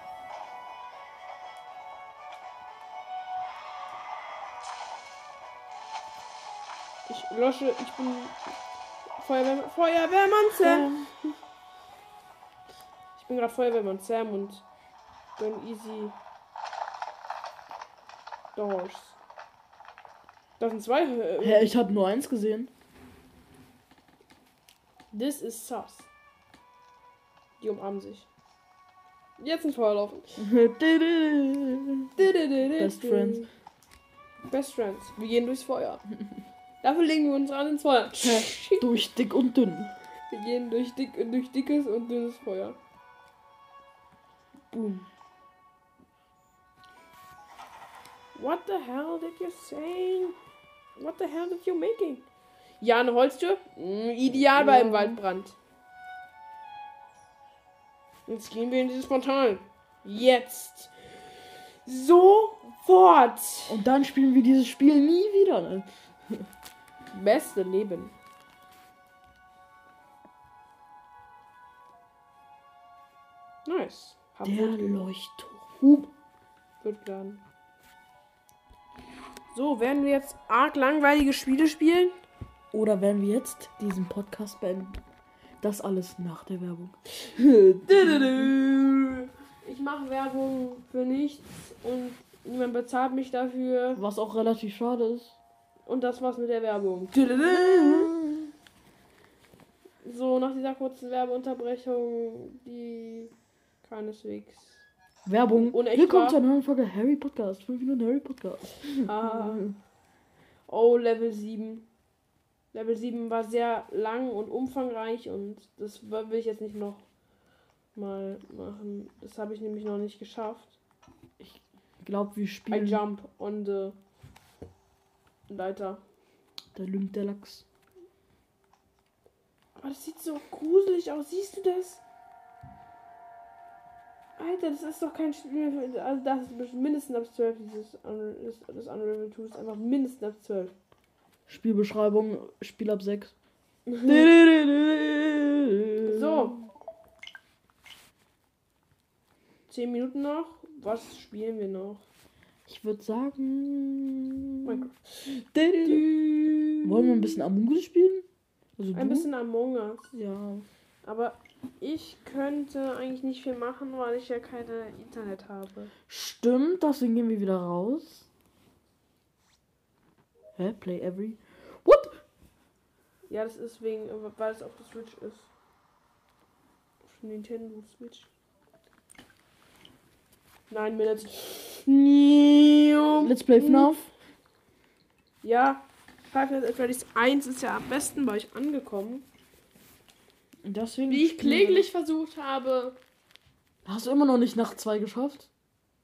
Ich lösche, ich bin Feuerwehrmann, Feuerwehrmann Sam. Ich bin gerade Feuerwehrmann Sam und bin easy doors. Das sind zwei. äh, Hä, ich habe nur eins gesehen. This is sus. Die umarmen sich. Jetzt ins Feuer laufen. Best Friends. Best Friends. Wir gehen durchs Feuer. Dafür legen wir uns ran ins Feuer. Durch dick und dünn. Wir gehen durch, dick, durch dickes und dünnes Feuer. Boom. What the hell did you say? What the hell did you making? Ja, eine Holztür? Mm, ideal bei einem Ja. Waldbrand. Jetzt gehen wir in dieses Portal. Jetzt. Sofort. Und dann spielen wir dieses Spiel nie wieder. Ne? Beste Leben. Nice. Hab Der. Leuchtturm. Wird geladen. So, werden wir jetzt arg langweilige Spiele spielen? Oder werden wir jetzt diesen Podcast beenden? Das alles nach der Werbung. Ich mache Werbung für nichts und niemand bezahlt mich dafür. Was auch relativ schade ist. Und das war's mit der Werbung. So, nach dieser kurzen Werbeunterbrechung, die keineswegs. Werbung. Unecht Willkommen war. zu einer neuen Folge Harry Podcast. 5 Minuten Harry Podcast. Ah. Oh, Level 7. Level 7 war sehr lang und umfangreich und das will ich jetzt nicht noch mal machen. Das habe ich nämlich noch nicht geschafft. Ich glaube, wir I spielen jump on the Leiter. der Lümp der Lachs. Aber das sieht so gruselig aus. Siehst du das? Alter, das ist doch kein Spiel. Also, das ist mindestens ab 12. Dieses das Unravel 2 ist einfach mindestens ab 12. Spielbeschreibung, Spiel ab 6. So. 10 Minuten noch. Was spielen wir noch? Ich würde sagen. Minecraft. Wollen wir ein bisschen Among Us spielen? Also Ein du? bisschen Among Us. Ja. Aber ich könnte eigentlich nicht viel machen, weil ich ja keine Internet habe. Stimmt, deswegen gehen wir wieder raus. Hä? Play every? What? Ja, das ist wegen, weil es auf der Switch ist. Auf Nintendo Switch. Nine Minutes. Let's play FNAF. Ja, Five Nights at Freddy's 1 ist ja am besten bei euch angekommen. Deswegen Wie ich kläglich versucht habe. Hast du immer noch nicht nach zwei geschafft?